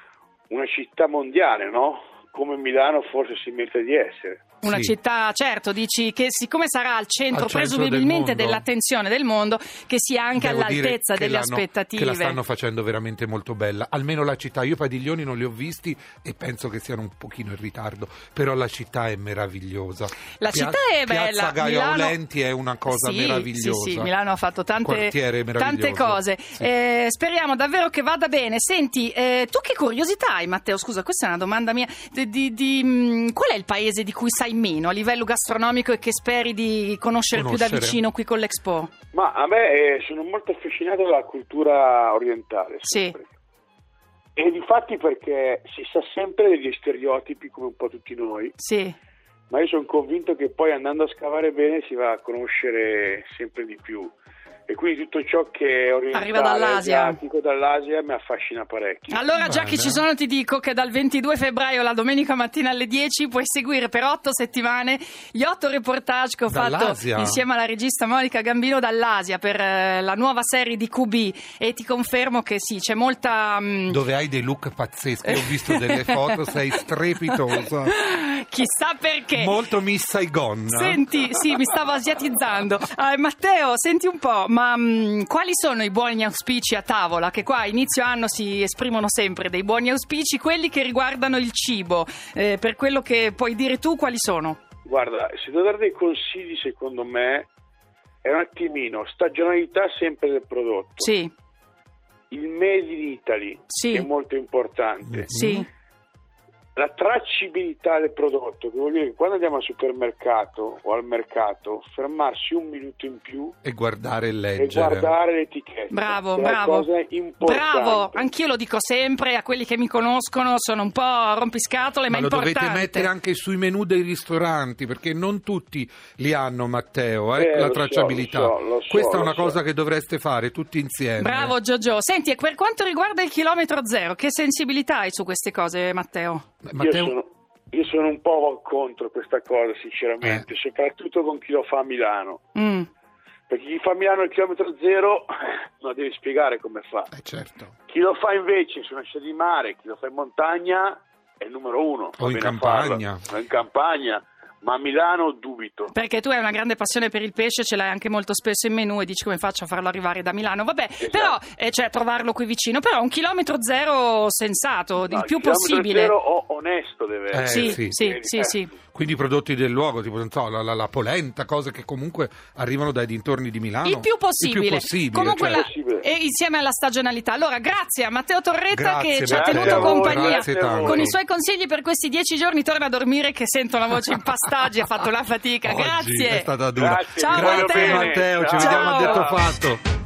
una città mondiale, no? Come Milano forse si merita di essere. Una Sì. città, certo, dici che siccome sarà al centro, Al centro presumibilmente del mondo. dell'attenzione del mondo, che sia anche Devo dire all'altezza che delle l'hanno- Che la stanno aspettative. facendo veramente molto bella, almeno la città. Io i padiglioni non li ho visti e penso che siano un pochino in ritardo, però la città è meravigliosa. La Pia- città è bella. Piazza Gaia Milano- Aulenti è una cosa Sì, meravigliosa. Sì, sì, Milano ha fatto tante, Quartiere meraviglioso. tante cose. Sì. Eh, speriamo davvero che vada bene. Senti, eh, tu che curiosità hai, Matteo? Scusa, questa è una domanda mia. Di, di- di, mh, qual è il paese di cui sai meno a livello gastronomico e che speri di conoscere, più da Conoscere. vicino qui con l'Expo? Ma a me eh, sono molto affascinato dalla cultura orientale. Sì. sempre. E difatti perché si sa sempre degli stereotipi come un po' tutti noi. Sì. ma io sono convinto che poi andando a scavare bene si va a conoscere sempre di più e quindi tutto ciò che è orientale, Arriva dall'Asia. asiatico, dall'Asia mi affascina parecchio. Allora, già Bene. che ci sono, ti dico che dal 22 febbraio, la domenica mattina alle 10, puoi seguire per otto settimane gli otto reportage che ho Dall'Asia? fatto insieme alla regista Monica Gambino dall'Asia per eh, la nuova serie di QB. E ti confermo che sì, c'è molta. mm, mh, Dove hai dei look pazzeschi, ho visto delle foto, sei strepitosa. Chissà perché. Molto Miss Saigon. eh? Senti, sì, mi stavo asiatizzando. Ah, Matteo, senti un po', ma mh, quali sono i buoni auspici a tavola? Che qua a inizio anno si esprimono sempre dei buoni auspici, quelli che riguardano il cibo. Eh, per quello che puoi dire tu, quali sono? Guarda, se devo dare dei consigli secondo me è un attimino stagionalità sempre del prodotto, Sì, il made in Italy Sì. che è molto importante, sì, la tracciabilità del prodotto che vuol dire che quando andiamo al supermercato o al mercato fermarsi un minuto in più E guardare e e leggere. guardare l'etichetta. bravo, che è una bravo. cosa importante. Bravo, anch'io lo dico sempre a quelli che mi conoscono, sono un po' rompiscatole, Eh, ma, Ma è lo importante. dovete mettere anche sui menu dei ristoranti, perché non tutti li hanno, Matteo, eh, Eh, la lo so, tracciabilità. lo so, lo so, Questa è lo una so. cosa che dovreste fare tutti insieme. Bravo Giorgio. Senti, e per quanto riguarda il chilometro zero, che sensibilità hai su queste cose, Matteo? Matteo, Io, sono, io sono un po' contro questa cosa, Eh. sinceramente, soprattutto con chi lo fa a Milano. Mm. Perché chi fa a Milano il chilometro zero lo devi spiegare come fa. eh, certo. Chi lo fa invece su una scia di mare, chi lo fa in montagna è il numero uno. O va in bene a campagna. farlo. O in campagna, ma a Milano dubito. Perché tu hai una grande passione per il pesce, ce l'hai anche molto spesso in menù e dici come faccio a farlo arrivare da Milano. Vabbè, Esatto. però, eh, cioè trovarlo qui vicino, però un chilometro zero sensato, No, il più chilometro possibile. Zero o onesto deve Eh, essere. sì, sì, sì. sì, Eh, sì, eh. Quindi i prodotti del luogo, tipo non so, la, la- la polenta, cose che comunque arrivano dai dintorni di Milano. Il più possibile. possibile, Comunque cioè. la- Possibile. e insieme alla stagionalità. Allora, grazie a Matteo Torretta Grazie, che ci ha Matteo. tenuto compagnia Grazie tanto. con i suoi consigli per questi dieci giorni. Torna a dormire che sento la voce impastaggi, ha fatto la fatica. Oggi grazie. È stata dura. Grazie, Ciao, grazie Matteo. Matteo, ci Ciao. vediamo a detto